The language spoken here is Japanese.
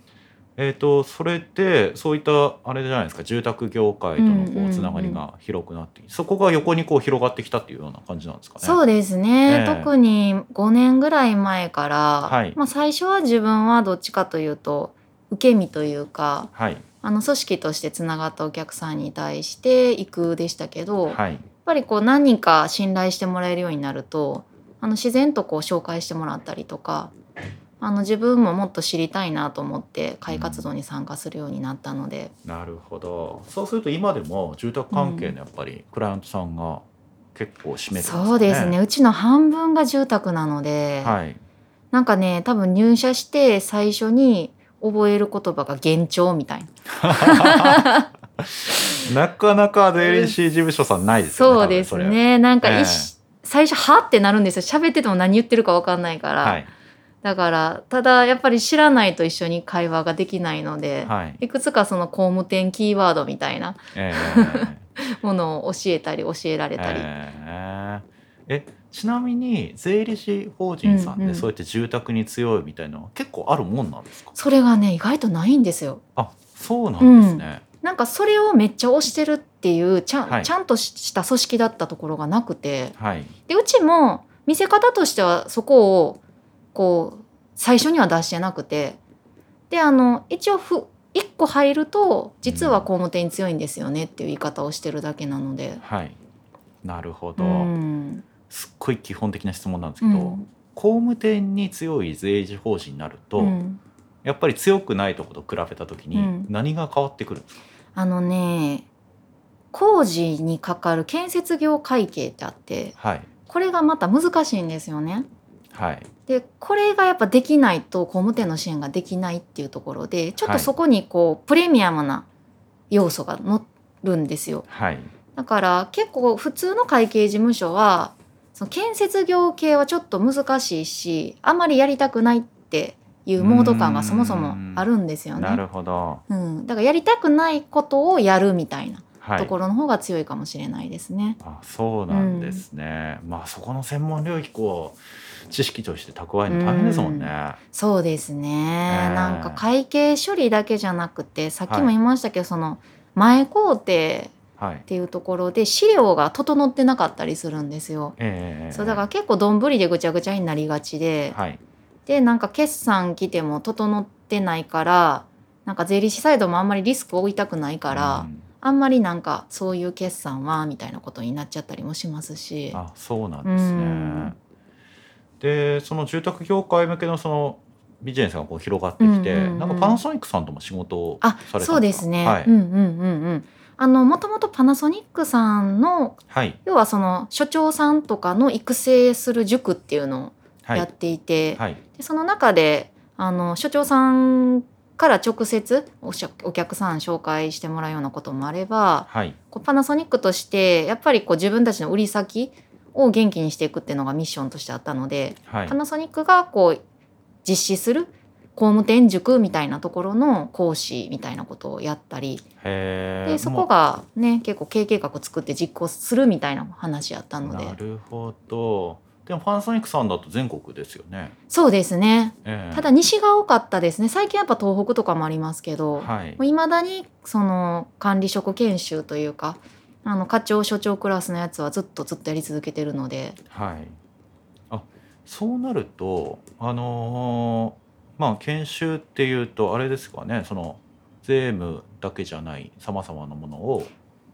えっ、とそれってそういったあれじゃないですか住宅業界とのうんうんこううんつながりが広くなって、そこが横にこう広がってきたっていうような感じなんですかねそうですね、ええ特に5年ぐらい前から、はいまあ、最初は自分はどっちかというと受け身というかはいあの組織としてつながったお客さんに対して行くでしたけど、やっはいぱりこう何人か信頼してもらえるようになるとあの自然とこう紹介してもらったりとかあの自分ももっと知りたいなと思って会活動に参加するようになったので、なるほどそうすると今でも住宅関係のやっぱりクライアントさんが結構占めてますねそうですねうちの半分が住宅なので。はいなんかね多分入社して最初に覚える言葉が幻聴みたいななかなか税理士事務所さんないですよねそうです多分それねなんかええ一し、最初はってなるんですよ喋ってても何言ってるか分かんないから、はいだからただやっぱり知らないと一緒に会話ができないので、はいい、くつかその工務店キーワードみたいなええものを教えたり教えられたり、えーえちなみに税理士法人さんうんでうんそうやって住宅に強いみたいなのは結構あるもんなんですか、それがね意外とないんですよ。あそうなんですね、なんかそれをめっちゃ推してるっていうちゃん,、はいちゃんとした組織だったところがなくて、はいでうちも見せ方としてはそこをこう最初には出してなくてであの一応ふ1個入ると実は工務店に強いんですよねっていう言い方をしてるだけなので、はいなるほうど、んすっごい基本的な質問なんですうけど、ん公務店に強い税理士法人になると、うんやっぱり強くないとこと比べた時うにん何が変わってくるんですか、あのね工事にかかる建設業会計ってあってはいこれがまた難しいんですよね。はいでこれがやっぱできないと工務店の支援ができないっていうところでちょっはといそこにこう、プレミアムな要素が乗るんですよはいだから結構普通の会計事務所はその建設業系はちょっと難しいしあまりやりたくないっていうモード感がそもそもあるんですよなね。るほどうん、だからやりたくないことをやるみたいなはいところの方が強いかもしれないですね。あそうなんですね、まあそこの専門領域を知識として蓄えるの大変ですもんね、うんそうですね、ええなんか会計処理だけじゃなくてさっきもはい言いましたけど、その前工程ってはいいうところで資料が整ってなかったりするんですよ。ええそうだから結構どんぶりでぐちゃぐちゃになりがちで、はいでなんか決算来ても整ってないからなんか税理士サイドもあんまりリスクを負いたくないから、うんあんまりなんかそういう決算はみたいなことになっちゃったりもしますし。あそうなんですね、うんでその住宅業界向けのそのビジネスがこう広がってきて、うんうんうんなんかパナソニックさんとも仕事をさあれたんですかそうですね、はい、うんうんうんうんあのもともとパナソニックさんのはい要はその所長さんとかの育成する塾っていうのをはやっいていて、はいでその中であの所長さんから直接おしゃお客さん紹介してもらうようなこともあればはいこうパナソニックとしてやっぱりこう自分たちの売り先を元気にしていくっていうのがミッションとしてあったので、はいパナソニックがこう実施する工務店塾みたいなところの講師みたいなことをやったり、へえでそこがね結構経営計画作って実行するみたいな話やったのなでるほどでもパナソニックさんだと全国ですよね、そうですねええただ西が多かったですね最近やっぱ東北とかもありますけど、はいいまだにその管理職研修というかあの課長所長クラスのやつはずっとずっとやり続けてるのではい。あ、そうなると、あのーまあ研修っていうとあれですかね、その税務だけじゃないさまざまなものを